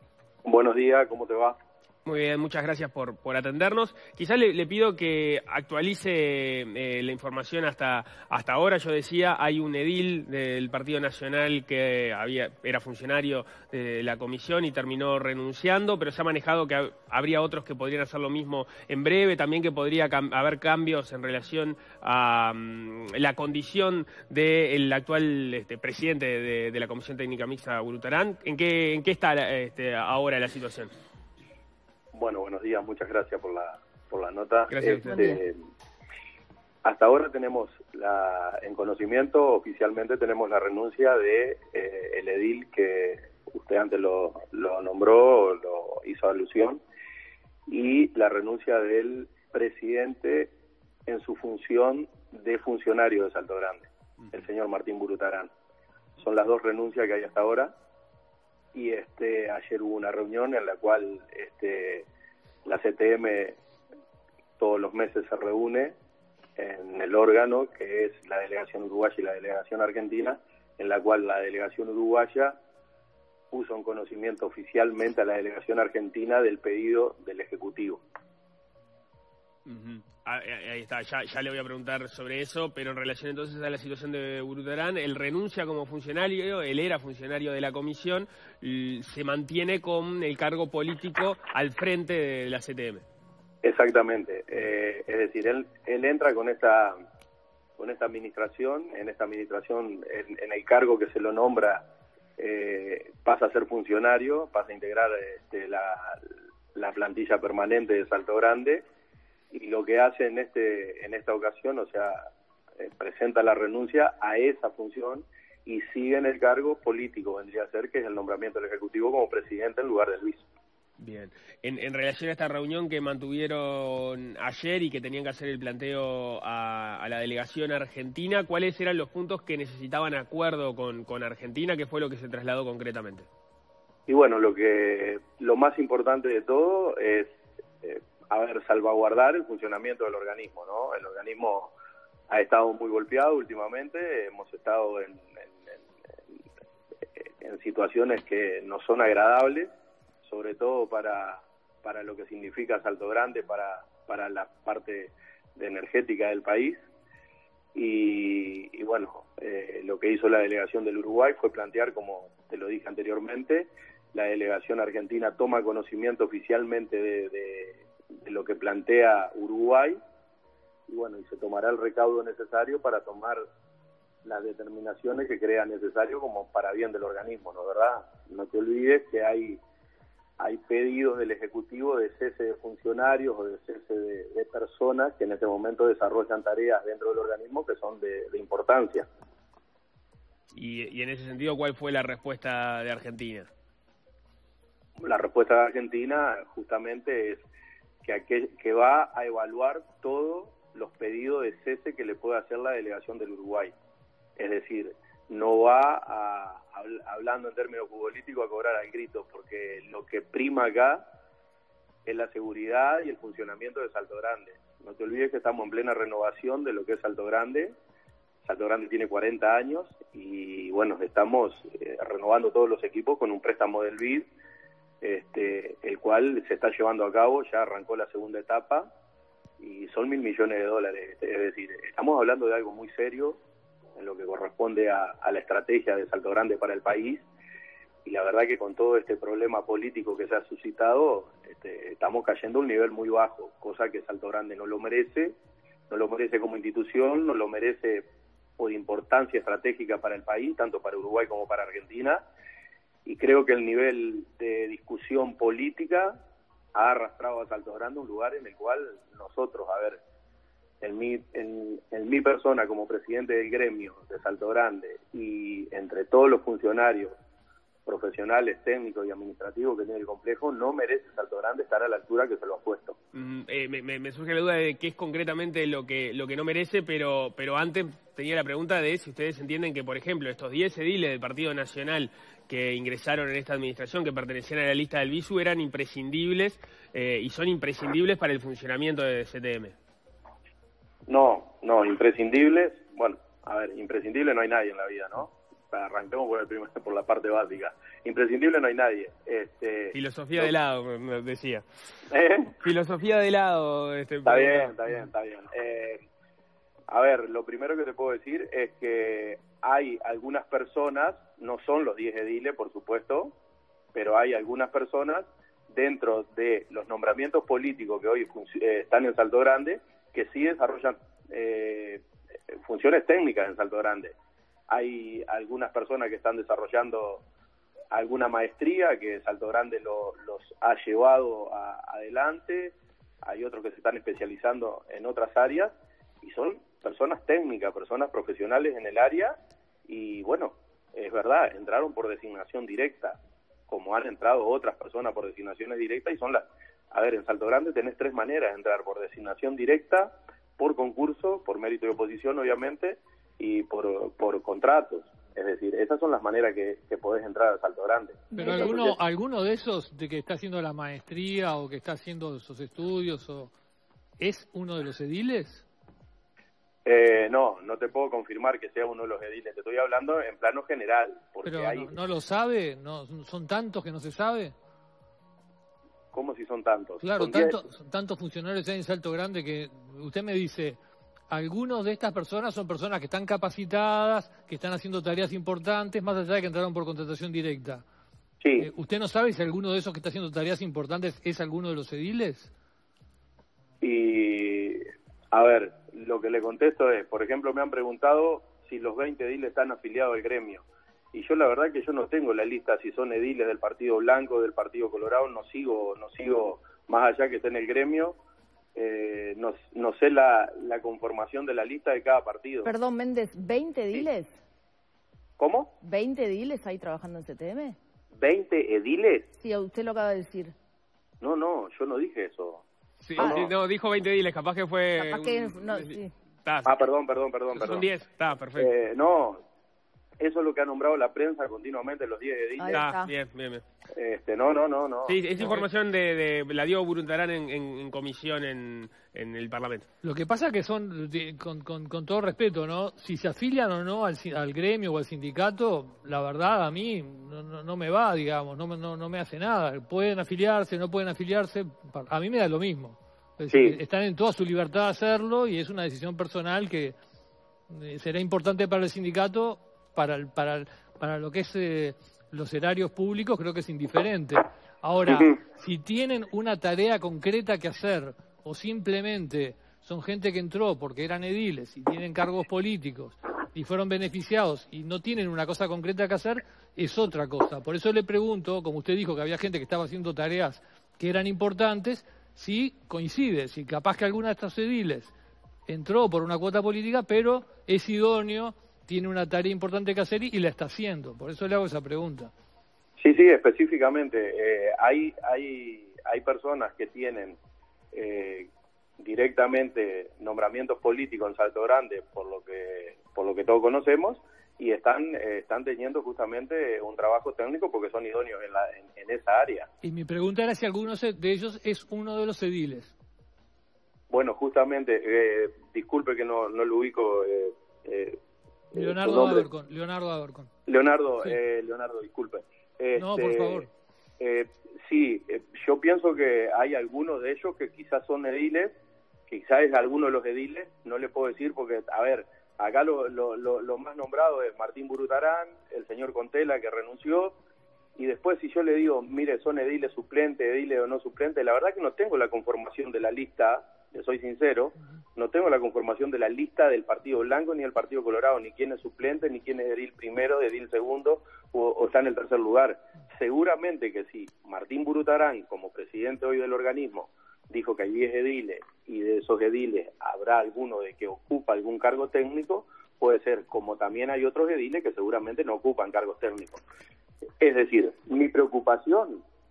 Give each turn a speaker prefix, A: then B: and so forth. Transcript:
A: Buenos días, ¿cómo te va?
B: Muy bien, muchas gracias por, por atendernos. Quizás le, pido que actualice eh, la información hasta, hasta ahora. Yo decía, hay un edil del Partido Nacional que había, era funcionario de la comisión y terminó renunciando, pero se ha manejado que habría otros que podrían hacer lo mismo en breve, también que podría haber cambios en relación a mm, la condición del actual este, presidente de, la Comisión Técnica Mixta, Burutarán. ¿En qué, en qué está este, ahora la situación?
A: Bueno, buenos días, muchas gracias por la, por la nota.
B: Gracias. Este,
A: hasta ahora tenemos la, en conocimiento, oficialmente tenemos la renuncia de eh, el edil que usted antes lo, lo nombró, lo hizo alusión, y la renuncia del presidente en su función de funcionario de Salto Grande, el señor Martín Burutarán. Son las dos renuncias que hay hasta ahora y este ayer hubo una reunión en la cual este la CTM todos los meses se reúne en el órgano que es la delegación uruguaya y la delegación argentina, en la cual la delegación uruguaya puso en conocimiento oficialmente a la delegación argentina del pedido del Ejecutivo.
B: Eh, ahí está, ya, le voy a preguntar sobre eso, pero en relación entonces a la situación de Buruterán, él renuncia como funcionario, él era funcionario de la comisión, se mantiene con el cargo político al frente de la CTM.
A: Exactamente, eh, es decir, él, él entra con esta con esta administración, en esta administración, en, el cargo que se lo nombra, pasa a ser funcionario, pasa a integrar este, la plantilla permanente de Salto Grande y lo que hace en este en esta ocasión, o sea, eh, presenta la renuncia a esa función y sigue en el cargo político, vendría a ser que es el nombramiento del Ejecutivo como presidente en lugar de Luis.
B: Bien. En, en, relación a esta reunión que mantuvieron ayer y que tenían que hacer el planteo a, la delegación argentina, ¿cuáles eran los puntos que necesitaban acuerdo con, con Argentina? ¿Qué fue lo que se trasladó concretamente?
A: Y bueno, lo que lo más importante de todo es eh, a ver, salvaguardar el funcionamiento del organismo, ¿no? El organismo ha estado muy golpeado últimamente, hemos estado en, en, situaciones que no son agradables, sobre todo para, para lo que significa Salto Grande, para, para la parte de energética del país. Y, bueno, eh, lo que hizo la delegación del Uruguay fue plantear, como te lo dije anteriormente, la delegación argentina toma conocimiento oficialmente de de lo que plantea Uruguay y bueno, y se tomará el recaudo necesario para tomar las determinaciones que crea necesario como para bien del organismo, ¿no verdad? No te olvides que hay hay pedidos del Ejecutivo de cese de funcionarios o de cese de, personas que en este momento desarrollan tareas dentro del organismo que son de, importancia.
B: Y, y, en ese sentido, ¿cuál fue la respuesta de Argentina?
A: La respuesta de Argentina justamente es que, va a evaluar todos los pedidos de cese que le puede hacer la delegación del Uruguay. Es decir, no va a, hablando en términos futbolísticos, a cobrar al grito, porque lo que prima acá es la seguridad y el funcionamiento de Salto Grande. No te olvides que estamos en plena renovación de lo que es Salto Grande. Salto Grande tiene 40 años y bueno, estamos eh, renovando todos los equipos con un préstamo del BID este, el cual se está llevando a cabo, ya arrancó la segunda etapa y son mil millones de dólares. Es decir, estamos hablando de algo muy serio en lo que corresponde a, la estrategia de Salto Grande para el país y la verdad que con todo este problema político que se ha suscitado, este, estamos cayendo a un nivel muy bajo, cosa que Salto Grande no lo merece, no lo merece como institución, no lo merece de importancia estratégica para el país, tanto para Uruguay como para Argentina, y creo que el nivel de discusión política ha arrastrado a Salto Grande un lugar en el cual nosotros, a ver, en mi, en, en mi persona como presidente del gremio de Salto Grande y entre todos los funcionarios profesionales, técnicos y administrativos que tiene el complejo, no merece Salto Grande estar a la altura que se lo ha puesto.
B: Mm, eh, me, surge la duda de qué es concretamente lo que, lo que no merece, pero, pero antes tenía la pregunta de si ustedes entienden que, por ejemplo, estos 10 ediles del Partido Nacional que ingresaron en esta administración, que pertenecían a la lista del BISU, eran imprescindibles eh, y son imprescindibles para el funcionamiento de CTM.
A: No, no, imprescindibles, bueno, a ver, imprescindible no hay nadie en la vida, ¿no? Arranquemos por, el por la parte básica. Imprescindible no hay nadie. Este,
B: Filosofía de lado, me decía. ¿Eh? Filosofía de lado. Este,
A: está bien, está bien, está bien. Eh, a ver, lo primero que te puedo decir es que hay algunas personas, no son los 10 ediles, por supuesto, pero hay algunas personas dentro de los nombramientos políticos que hoy eh, están en Salto Grande que sí desarrollan funciones técnicas en Salto Grande hay algunas personas que están desarrollando alguna maestría que Salto Grande los ha llevado adelante, hay otros que se están especializando en otras áreas y son personas técnicas, personas profesionales en el área. Y bueno, es verdad, entraron por designación directa, como han entrado otras personas por designaciones directas y son las, a ver, en Salto Grande tenés tres maneras de entrar, por designación directa, por concurso, por mérito y oposición obviamente, y por, por contratos. Es decir, esas son las maneras que, que podés entrar al Salto Grande.
C: Pero alguno, alguno de esos, de que está haciendo la maestría o que está haciendo esos estudios, o ¿es uno de los ediles?
A: Eh, no, no te puedo confirmar que sea uno de los ediles. Te estoy hablando en plano general. Porque
C: Pero
A: hay...
C: no, lo sabe, no, son tantos que no se sabe.
A: ¿Cómo si son tantos?
C: Claro, tantos tantos funcionarios hay en Salto Grande que usted me dice, algunos de estas personas son personas que están capacitadas, que están haciendo tareas importantes, más allá de que entraron por contratación directa.
A: Sí.
C: Eh, ¿Usted no sabe si alguno de esos que está haciendo tareas importantes es alguno de los ediles?
A: Y, a ver, lo que le contesto es, por ejemplo, me han preguntado si los 20 ediles están afiliados al gremio. Y yo la verdad que yo no tengo la lista si son ediles del Partido Blanco, del Partido Colorado, no sigo, no sigo más allá que esté en el gremio eh, no, no, sé la, la, conformación de la lista de cada partido.
D: Perdón, Méndez, ¿20 ediles?
A: ¿Cómo?
D: ¿20 ediles ahí trabajando en CTM?
A: ¿20 ediles?
D: Sí, usted lo acaba de decir.
A: No, no, yo no dije eso.
B: Sí, no. dijo 20 ediles, capaz que fue...
D: Capaz que, no, sí.
A: Ah, perdón, perdón, perdón. perdón.
B: Son 10, está, perfecto.
A: Eh, no, eso es lo que ha nombrado la prensa continuamente los 10 ediles.
B: Ah, bien, bien, bien.
A: Este, no, no, no, no.
B: Sí, es información de, de la dio Buruntarán en, en, comisión en, en, el Parlamento.
C: Lo que pasa que son, con, con, con, todo respeto, ¿no? Si se afilian o no al, al gremio o al sindicato, la verdad a mí no, no, me va, digamos, no, no, no me hace nada. Pueden afiliarse, no pueden afiliarse, a mí me da lo mismo. Están en toda su libertad de hacerlo y es una decisión personal que eh, será importante para el sindicato para, para, para lo que es eh, los erarios públicos creo que es indiferente. Ahora, si tienen una tarea concreta que hacer o simplemente son gente que entró porque eran ediles y tienen cargos políticos y fueron beneficiados y no tienen una cosa concreta que hacer, es otra cosa. Por eso le pregunto, como usted dijo que había gente que estaba haciendo tareas que eran importantes, si coincide, si capaz que alguna de estas ediles entró por una cuota política, pero es idóneo tiene una tarea importante que hacer y, la está haciendo. Por eso le hago esa pregunta.
A: Sí, sí, específicamente. Eh, hay, hay, hay personas que tienen eh, directamente nombramientos políticos en Salto Grande, por lo que, por lo que todos conocemos, y están, eh, están teniendo justamente un trabajo técnico porque son idóneos en, la, en, esa área.
C: Y mi pregunta era si alguno de ellos es uno de los ediles.
A: Bueno, justamente, disculpe que no, no lo ubico. Eh,
C: Leonardo Abercon. Leonardo Abercon.
A: Leonardo, eh, Leonardo, disculpe.
C: no, por este, favor.
A: Eh, sí, eh, yo pienso que hay algunos de ellos que quizás son ediles, quizás es alguno de los ediles, no le puedo decir porque, a ver, acá lo, lo, lo, más nombrado es Martín Burutarán, el señor Contela que renunció, y después si yo le digo, mire, son ediles suplentes, ediles o no suplentes, la verdad que no tengo la conformación de la lista, le soy sincero, no tengo la conformación de la lista del Partido Blanco ni del Partido Colorado, ni quién es suplente, ni quién es edil primero, edil segundo o, o está en el tercer lugar. Seguramente que si Martín Burutarán, como presidente hoy del organismo, dijo que hay 10 ediles y de esos ediles habrá alguno de que ocupa algún cargo técnico, puede ser, como también hay otros ediles que seguramente no ocupan cargos técnicos. Es decir, mi preocupación,